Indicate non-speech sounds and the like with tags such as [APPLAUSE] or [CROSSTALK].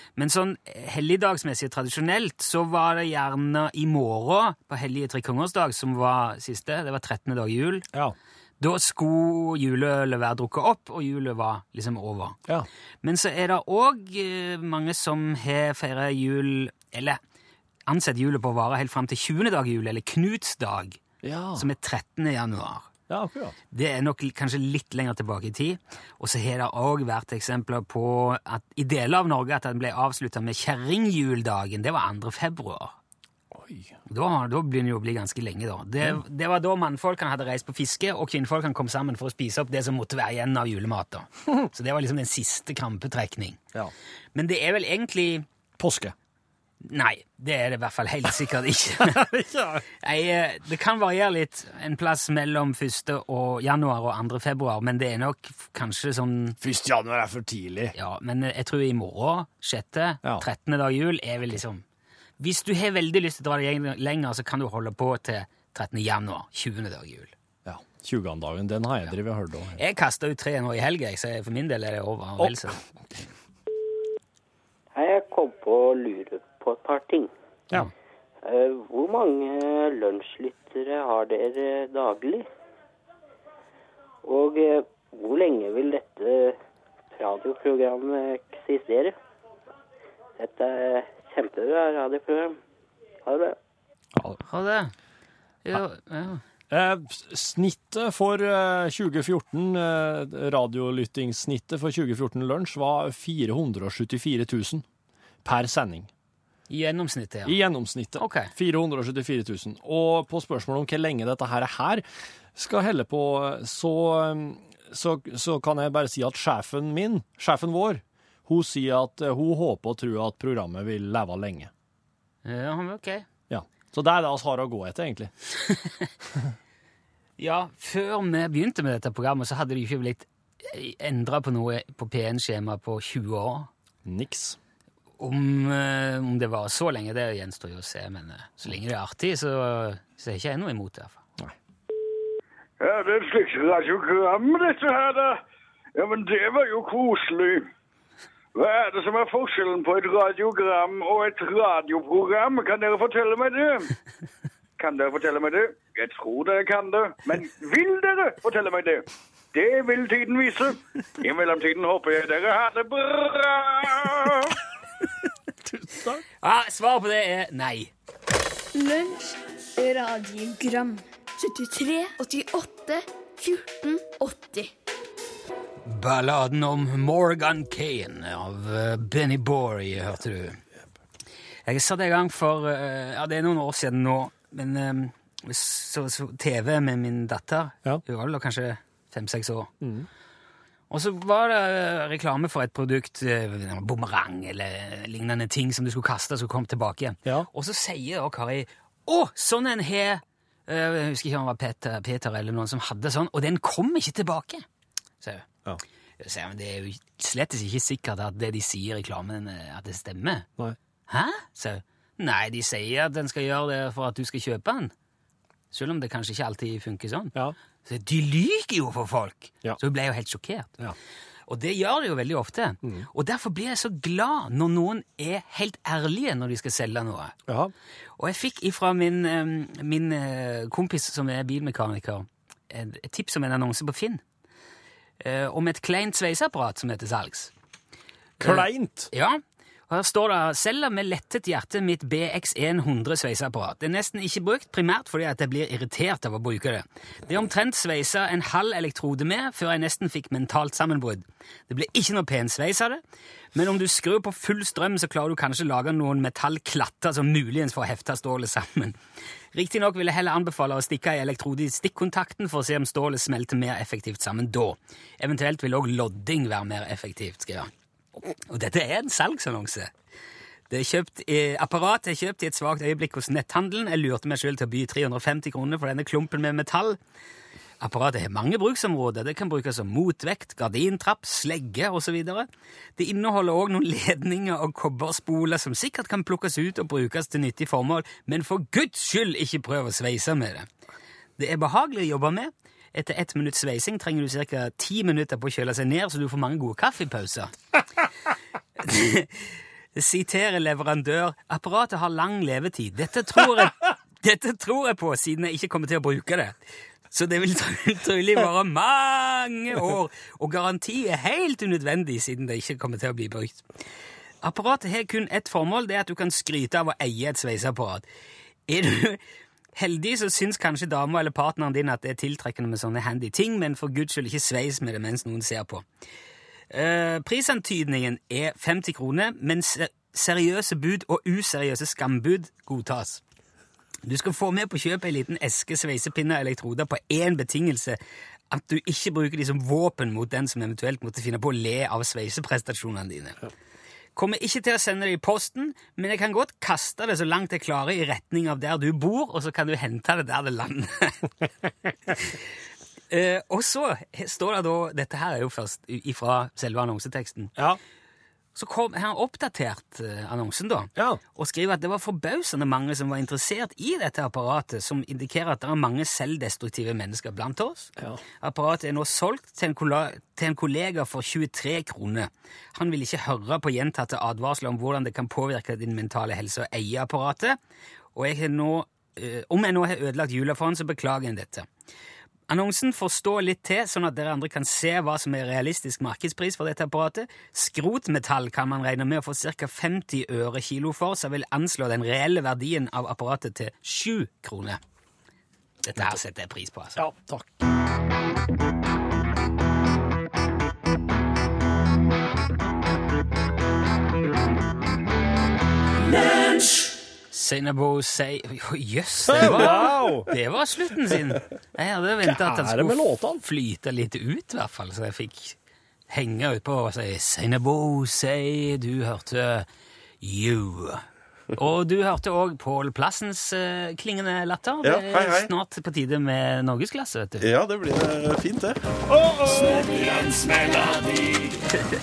Men sånn helligdagsmessig tradisjonelt så var det gjerne i morgen, på hellige trekongers dag, som var siste, det var 13. dag jul, Ja. da skulle juleølet være drukket opp, og julet var liksom over. ja. Men så er det òg mange som har feira jul Eller ansett julet på å vare helt fram til 20. dag jul, eller Knuts dag, Ja, som er 13. januar. ja akkurat. Det er nok l- kanskje litt lenger tilbake i tid. Og så har det òg vært eksempler på at i deler av Norge at den ble avslutta med kjerringjuldagen. Det var 2. februar. Oi. Da, da begynner det jo å bli ganske lenge, da. Det, det var da mannfolkene hadde reist på fiske, og kvinnfolkene kom sammen for å spise opp det som måtte være igjen av julemat. da. Så det var liksom den siste krampetrekning. Ja. Men det er vel egentlig Påske. Nei, det er det i hvert fall helt sikkert ikke. [LAUGHS] Jeg, eh, det kan variere litt en plass mellom 1. Og januar og 2. februar, men det er nok f- kanskje sånn Første januar er for tidlig. Ja, men jeg tror i morgen, 6., Ja. 13. dag jul, er vel liksom Hvis du har veldig lyst til å dra det gjeng- lenger, så kan du holde på til 13. januar, 20. dag jul. Ja. 20-dagen, den har jeg drevet og hørt om. Jeg kasta ut tre nå i helga, jeg, så for min del er det over. og vel så. Hei, jeg kom på å lure på et par ting. Ja. Eh, Hvor mange lunsjlyttere har dere daglig? Og eh, hvor lenge vil dette radioprogrammet eksistere? Dette er kjempebra radioprogram. Ha det bra. Ha det. Ja, ja. Eh, s- snittet for eh, 2014, eh, radiolyttingssnittet for 2014 lunsj, var 474 000 per sending. Gjennomsnittet, I ja. gjennomsnittet. Ok. 474 000. Og på spørsmålet om hvor lenge dette her, er her skal helle på, så eh, så, så kan jeg bare si at sjefen min, sjefen vår, hun sier at eh, hun håper og tror at programmet vil leve lenge. Ja, men ok. Ja. Så det er det vi har å gå etter, egentlig. Ja, før vi begynte med dette programmet, så hadde det ikke blitt endra på noe på P1-skjemaet på 20 år. Niks. Om, eh, om det var så lenge, det gjenstår jo å se, men eh, så lenge det er artig, så, så er ikke jeg noe imot det. i hvert fall. Ja, det er et slikt radiogram, dette her, da. Ja, men det var jo koselig. Hva er det som er forskjellen på et radiogram og et radioprogram? Kan dere fortelle meg det? Kan dere fortelle meg det? Jeg tror dere kan det. Men vil dere fortelle meg det? Det vil tiden vise. I mellomtiden håper jeg dere har det bra. Ja, Svaret på det er nei. Lunsj radiogram 73 88 14 80 Balladen om Morgan Kane av eh, Benny Borey, hørte du. Jeg satte i gang for eh, Ja, det er noen år siden nå, men eh, så, så TV med min datter. Ja. Mm. Hun var vel da kanskje fem-seks år. Og så var det eh, reklame for et produkt, eh, en bumerang eller eh, lignende ting som du skulle kaste, som kom tilbake igjen. Ja. Og så sier da Kari Å, sånn en har Eh, Jeg husker ikke om det var Peter, Peter eller noen som hadde sånn, og den kom ikke tilbake, sier hun. Ja. Jeg sier, men det er jo slett ikke sikkert at det de sier i reklamen, eh, at det stemmer. Nei. Hæ? Så, nei, de sier at den skal gjøre det for at du skal kjøpe den. Selv om det kanskje ikke alltid funker sånn. Ja. Så de lyger jo for folk! Ja. Så hun ble jo helt sjokkert. Ja. Mm. Og det gjør de jo veldig ofte. Og derfor blir jeg så glad når noen er helt ærlige når de skal selge noe. Ja. Og jeg fikk ifra min, eh, min eh, kompis som er bilmekaniker, et et tips om en annonse på Finn. eh, Om et kleint sveiseapparat som heter salgs. Kleint! Ja, og her står det «Selger med lettet hjerte mitt BX100 sveiseapparat. Det er nesten ikke brukt, primært fordi at jeg blir irritert av å bruke det. Det er omtrent sveisa en halv elektrode med før jeg nesten fikk mentalt sammenbrudd. Det blir ikke noe pen sveis av det, men om du skrur på full strøm, så klarer du kanskje lage noen metallklatter som muligens får hefta stålet sammen. Riktignok vil jeg heller anbefale å stikke ei elektrode i stikkontakten for å se om stålet smelter mer effektivt sammen da. Eventuelt vil òg lodding være mer effektivt, skriver han. Og dette er en salgsannonse. Det er kjøpt, eh, apparat er kjøpt i et svagt øyeblikk hos netthandelen. Jeg lurte meg selv til å by 350 kroner for denne klumpen med metall. Apparatet har mange bruksområder. Det kan brukes som motvekt, gardintrapp, slegge osv. Det inneholder òg noen ledninger og kobberspoler som sikkert kan plukkes ut og brukes til nyttig formål, men for guds skyld ikke prøv å sveise med det. Det er behagelig å jobbe med. Etter ett minutts sveising trenger du ca. ti minutter på å kjøle seg ned, så du får mange gode kaffepauser. Siterer leverandør. Apparatet har lang levetid. Dette tror jeg, dette tror jeg på, siden jeg ikke kommer til å bruke det. Så det vil tro- [LAUGHS] trolig være mange år, og garanti er helt unødvendig siden det ikke kommer til å bli brukt. Apparatet har kun ett formål, det er at du kan skryte av å eie et sveiseapparat. Er du [LAUGHS] heldig, så syns kanskje dama eller partneren din at det er tiltrekkende med sånne handy ting, men for guds skyld ikke sveis med det mens noen ser på. Eh, prisantydningen er 50 kroner, men se- seriøse bud og useriøse skambud godtas. Du skal få med på kjøpet ei liten eske sveisepinner og elektroder på én betingelse. At du ikke bruker de som våpen mot den som eventuelt måtte finne på å le av sveiseprestasjonene dine. Kommer ikke til å sende det i posten, men jeg kan godt kaste det så langt jeg klarer i retning av der du bor, og så kan du hente det der det lander. Eh, og så står det da Dette her er jo først i- ifra selve annonseteksten. Ja. Så kom, har han oppdatert eh, annonsen, da, Ja. og skriver at det var forbausende mange som var interessert i dette apparatet, som indikerer at det er mange selvdestruktive mennesker blant oss. Ja. Apparatet er nå solgt til en, kolla- til en kollega for 23 kroner. Han vil ikke høre på gjentatte advarsler om hvordan det kan påvirke din mentale helse å eie apparatet, og jeg har nå, eh, om jeg nå har ødelagt jula for han, så beklager jeg dette. Annonsen får stå litt til, sånn at dere andre kan se hva som er realistisk markedspris for dette apparatet. Skrotmetall kan man regne med å få ca. 50 øre kilo for, så jeg vil anslå den reelle verdien av apparatet til 7 kroner. Dette her setter jeg pris på, altså. ja, takk. Sinabo say Jøss, [LAUGHS] yes, det, var- Wow! det var slutten sin! Jeg hadde venta at den Hva er det med skulle låtene? flyte litt ut, i hvert fall, så jeg fikk henge utpå og si Sinabo say Du hørte You. Og du hørte òg Pål Plassens eh, klingende latter. Ja, det hei, er hei. snart på tide med norgesklasse, vet du. Ja, det blir eh, fint, det.